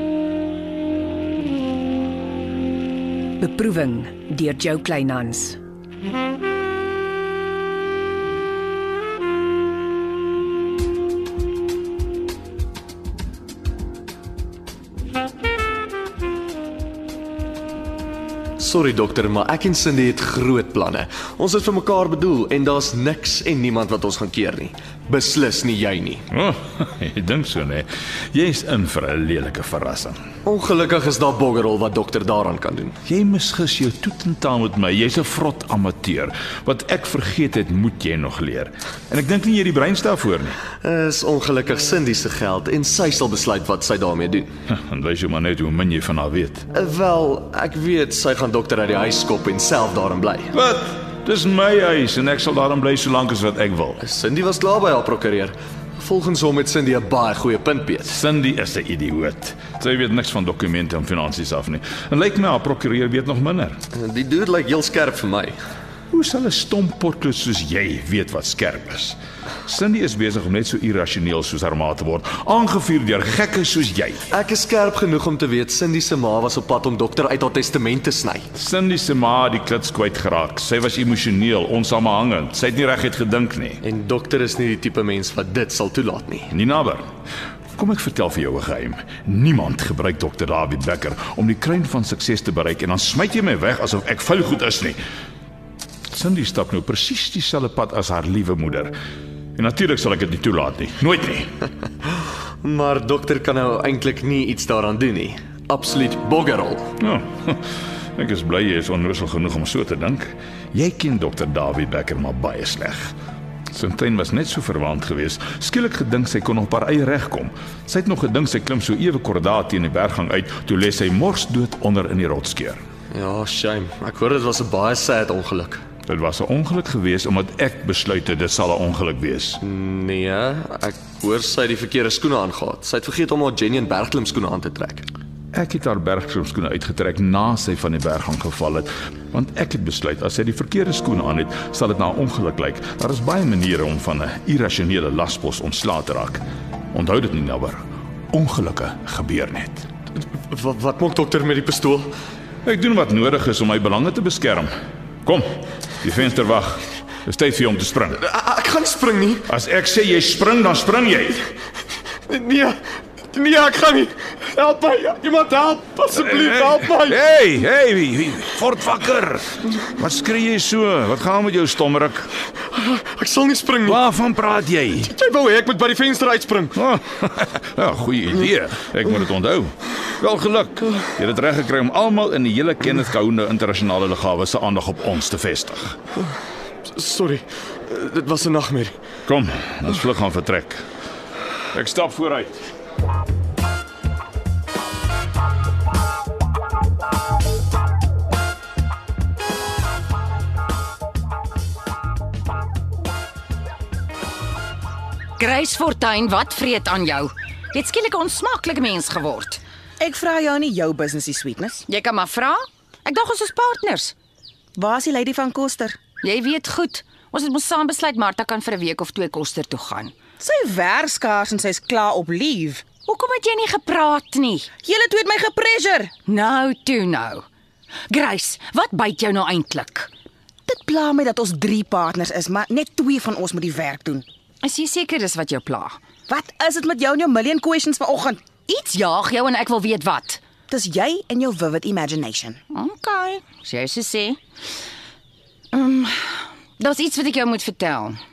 Beproeving deur Jo Kleinhans. Sorry dokter, maar ek en Cindy het groot planne. Ons het vir mekaar bedoel en daar's niks en niemand wat ons gaan keer nie. Beslis nie jy nie. Oh, ek dink so nee. Jy's in vir 'n lelike verrassing. Ongelukkig is daar boggerol wat dokter daaraan kan doen. Jy misgis jou toetentaal met my. Jy's 'n vrot amateur. Wat ek vergeet het, moet jy nog leer. En ek dink nie jy het die breinste daarvoor nie. Is ongelukkig Cindy se geld en sy sal besluit wat sy daarmee doen. En wys jou maar net hoe min jy van haar weet. Eh, Wel, ek weet sy gaan dokter uit die huis skop en self daarin bly. Wat? Dis my huis en ek sal daarin bly solank as wat ek wil. Cindy was klaar by haar prokureur. Volgens hom het Cindy 'n baie goeie punt beet. Cindy is 'n idioot. Sy weet niks van dokumente en finansies af nie. En lyk my haar prokureur weet nog minder. Die dude lyk heel skerp vir my. Hoe sal 'n stom potlood soos jy weet wat skerp is? Cindy is besig om net so irrasioneel soos haar ma te word, aangevuur deur gekke soos jy. Ek is skerp genoeg om te weet Cindy se ma was op pad om dokter uit haar testament te sny. Cindy se ma het die klits kwyt geraak. Sy was emosioneel, onsamehangend. Sy het nie reguit gedink nie. En dokter is nie die tipe mens wat dit sal toelaat nie. Nie nader. Kom ek vertel vir jou 'n geheim. Niemand gebruik Dr. Dawie Becker om die kruin van sukses te bereik en dan smyt jy my weg asof ek vuil goed is nie. Cindy stap nou presies dieselfde pad as haar liewe moeder. En natuurlik sal ek dit nie toelaat nie. Nooit nie. Maar dokter kan nou eintlik nie iets daaraan doen nie. Absoluut boggerol. Nou, ek is bly jy is onnoosel genoeg om so te dink. Jy ken dokter Dawie Becker maar baie sleg. Sintyn was net so verwant geweest. Skielik gedink sy kon op haar eie reg kom. Sy het nog gedink sy klim so ewe kordaat teen die berggang uit, toe lê sy mors dood onder in die rotskeur. Ja, shame. Ek hoor dit was 'n baie sad ongeluk. Dit was 'n ongeluk geweest omdat ek besluit het dit sal 'n ongeluk wees. Nee, ek hoor sy het die verkeerde skoene aangehad. Sy het vergeet om haar Jenny en bergklim skoene aan te trek. Ek het haar bergskoene uitgetrek na sy van die berggang geval het, want ek het besluit as sy die verkeerde skoene aan het, sal dit na 'n ongeluk lyk. Daar is baie maniere om van 'n irrasionele laspos ontslae te raak. Onthou dit nie naboer. Ongelukke gebeur net. Wat wat maak dokter met die pistool? Ek doen wat nodig is om my belange te beskerm. Kom. Die venster wag. Dis tyd vir jou om te spring. A- Ek gaan nie spring nie. As ek sê jy spring, dan spring jy. Nee. Nee, ek gaan nie. Help my. Iemand help asseblief, help my. Hey, hey, wie- wie- word wakker. Wat skree jy so? Wat gaan aan met jou stommerik? Ek sal nie spring nie. Waarvan praat jy? Jy wou hê ek moet by die venster uitspring. Oh, ja, goeie idee. Ek moet dit onthou. Wel geluk. Jy het dit reg gekry om almal in die hele Kenneth Kaunda internasionale lughawe se aandag op ons te vestig. Sorry. Eh, Dit was 'n nagmerrie. Kom, ons vlug gaan vertrek. Ek stap vooruit. Grace Fortuin, wat vreet aan jou? Jy het skielik 'n onsmaaklike mens geword. Ek vra jou nie jou business die sweetness. Jy kan maar vra. Ek dink ons is partners. Waar is die lady van Koster? Jy weet goed. Ons het mos saam besluit Martha kan vir 'n week of twee koster toe gaan. Sy werk skaars en sy's klaar op leave. Hoekom het jy nie gepraat nie? Julle twee het my gepressure. Nou toe nou. Grace, wat byt jou nou eintlik? Dit pla my dat ons drie partners is, maar net twee van ons moet die werk doen. Is jy seker dis wat jou pla? Wat is dit met jou en jou million questions vanoggend? Iets jaag jou en ek wil weet wat. Dis jy en jou vivid imagination. OK, sê sy sê. Ehm, um, daar's iets wat ek jou moet vertel.